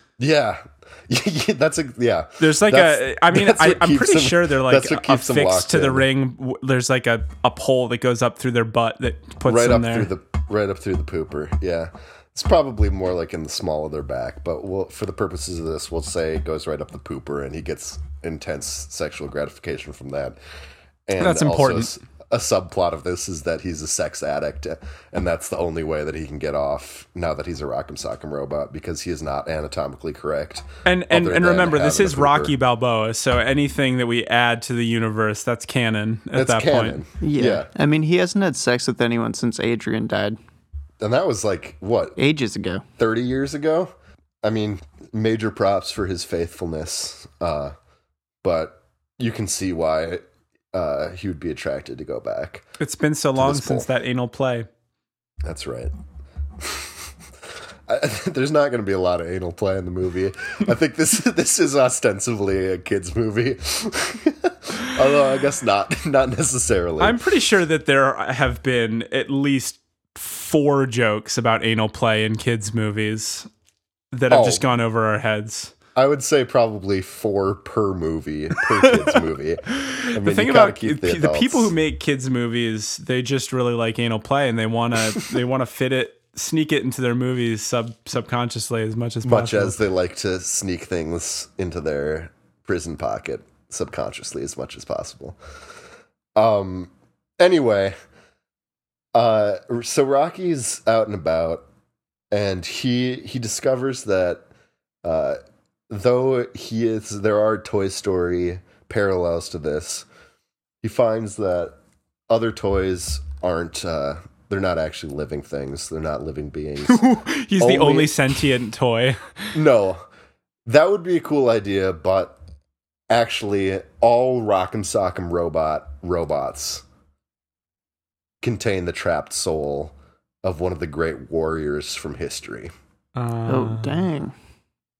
Yeah, that's a yeah. There's like That's- a, I mean, I, I'm pretty him- sure they're like that's what keeps him affixed locked to the ring. There's like a, a pole that goes up through their butt that puts right them up there. through the right up through the pooper. Yeah, it's probably more like in the small of their back, but we'll, for the purposes of this, we'll say it goes right up the pooper, and he gets intense sexual gratification from that. And That's also important. s- A subplot of this is that he's a sex addict, and that's the only way that he can get off now that he's a Rock'em Sock'em robot because he is not anatomically correct. and and, and remember, this is pooper. Rocky Balboa, so anything that we add to the universe, that's canon at That's that canon. point. Yeah. yeah, I mean, he hasn't had sex with anyone since Adrian died and that was like what ages ago. 30 years ago. I mean, major props for his faithfulness. Uh, but you can see why uh, he would be attracted to go back. It's been so long since that anal play. That's right. I, there's not going to be a lot of anal play in the movie. I think this this is ostensibly a kids movie, although I guess not not necessarily. I'm pretty sure that there have been at least four jokes about anal play in kids' movies that have Oh. just gone over our heads. I would say probably four per movie per kids movie. I mean, the thing about the, the, people who make kids movies, they just really like anal play and they want to they want to fit it, sneak it into their movies sub subconsciously as much as possible. much possible. as they like to sneak things into their prison pocket subconsciously as much as possible. Um anyway, uh so Rocky's out and about and he he discovers that uh though he is there are Toy Story parallels to this, he finds that other toys aren't uh they're not actually living things. They're not living beings. He's the only- only sentient toy. No, that would be a cool idea, but actually, all Rock'em Sock'em robot robots contain the trapped soul of one of the great warriors from history, Oh, Uh, dang.